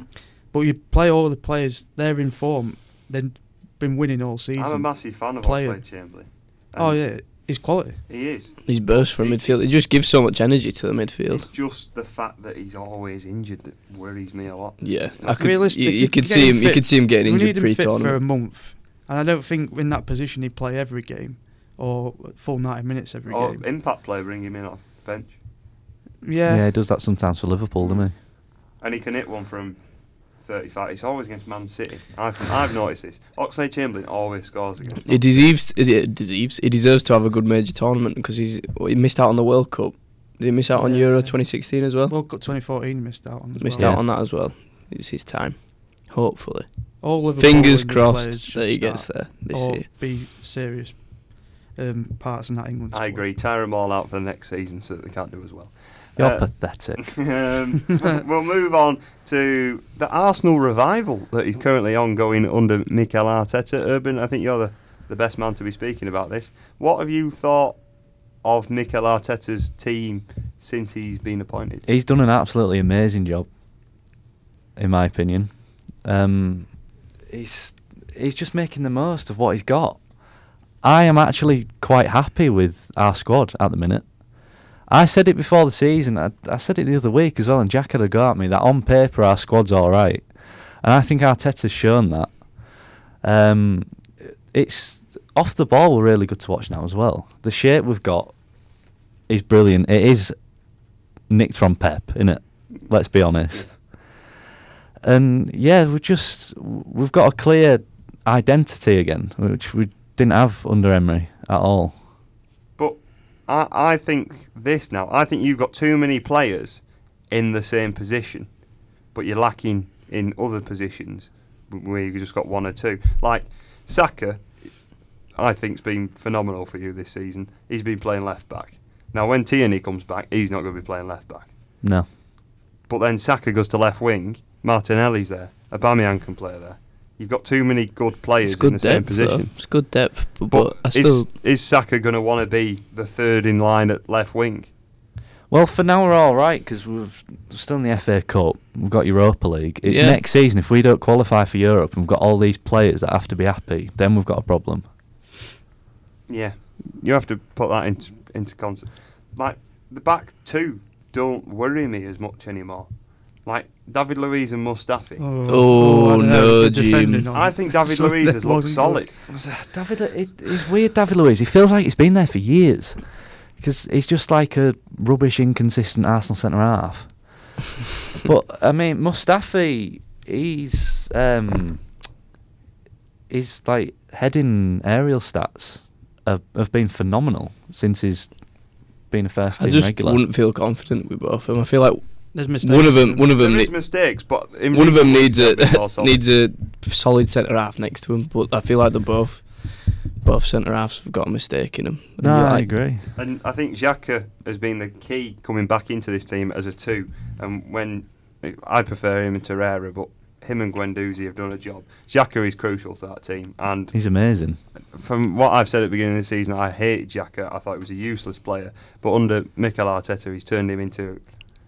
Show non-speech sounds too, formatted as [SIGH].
But you play all the players; they're in form. They've been winning all season. I'm a massive fan of Player. Oxlade Chamberlain. oh And yeah, he's quality. he is. He's burst from midfield. It just gives so much energy to the It's midfield. just the fact that he's always injured that worries me a lot. Yeah, I That's could, realistic. you, If you you could get see him him. You fit, could see him we getting need injured him fit for a pre-tournament. month, and I don't think in that position he'd play every game or full ninety minutes every Or game. Oh, impact player, bring him in off bench, Yeah, Yeah. he does that sometimes for Liverpool, doesn't he? and he can hit one from 35. It's always against Man City. I've I've noticed this. Oxlade Chamberlain always scores against. He Man deserves. It, it deserves. He deserves to have a good major tournament because he's he missed out on the World Cup. Did he miss out on Yeah. Euro 2016 as well? World Cup 2014 he missed out on. as missed well. out on that as well. It's his time. Hopefully, All Liverpool fingers English players crossed should that he start. gets there this or year. be serious um, parts in that England I squad. agree. Tire them all out for the next season so that they can't do as well. You're Uh, [LAUGHS] pathetic. um, we'll move on to the Arsenal revival that is currently ongoing under Mikel Arteta. Urban, I think you're the, the best man to be speaking about this. What have you thought of Mikel Arteta's team since he's been appointed? He's done an absolutely amazing job, in my opinion. Um, he's he's just making the most of what he's got. I am actually quite happy with our squad at the minute. I said it before the season. I, I said it the other week as well, and Jack had a go at me that on paper our squad's all right, and I think Arteta's shown that. Um, it's off the ball. We're really good to watch now as well. The shape we've got is brilliant. It is nicked from Pep, innit? Let's be honest. And yeah, we just we've got a clear identity again, which we didn't have under Emery at all. But I, I think this now. I think you've got too many players in the same position, but you're lacking in other positions w- where you've just got one or two. Like Saka, I think's been phenomenal for you this season. He's been playing left back. Now when Tierney comes back, he's not going to be playing left back. No. But then Saka goes to left wing. Martinelli's there. Aubameyang can play there. You've got too many good players It's good in the same depth. position. though. It's good depth, but, But but I is, [LAUGHS] still. is Saka going to want to be the third in line at left wing? Well, for now we're all right because we've we're still in the FA Cup. We've got Europa League. It's Yeah. next season if we don't qualify for Europe and we've got all these players that have to be happy, then we've got a problem. Yeah, you have to put that into into concept. Like the back two don't worry me as much anymore. Like David Luiz and Mustafi. I Oh, don't know, no, the defending Jim. on- I think David so Luiz that has looked wasn't solid. David, Lu- it, it's weird. David Luiz. He feels like he's been there for years because he's just like a rubbish, inconsistent Arsenal centre half. [LAUGHS] but I mean, Mustafi, he's um, his like heading aerial stats have, have been phenomenal since he's been a first I team just regular. wouldn't feel confident with both of them. I feel like There's mistakes. one of them, one of There them, is ne- mistakes, but in one of them recent [LAUGHS] needs weeks a they've been more solid. needs a solid centre half next to him. But I feel like they're both both centre halves have got a mistake in them. No, I agree. And I think Xhaka has been the key coming back into this team as a two. And when I prefer him and Torreira, but him and Guendouzi have done a job. Xhaka is crucial to that team. And He's amazing. from what I've said at the beginning of the season, I hated Xhaka. I thought he was a useless player. But under Mikel Arteta, he's turned him into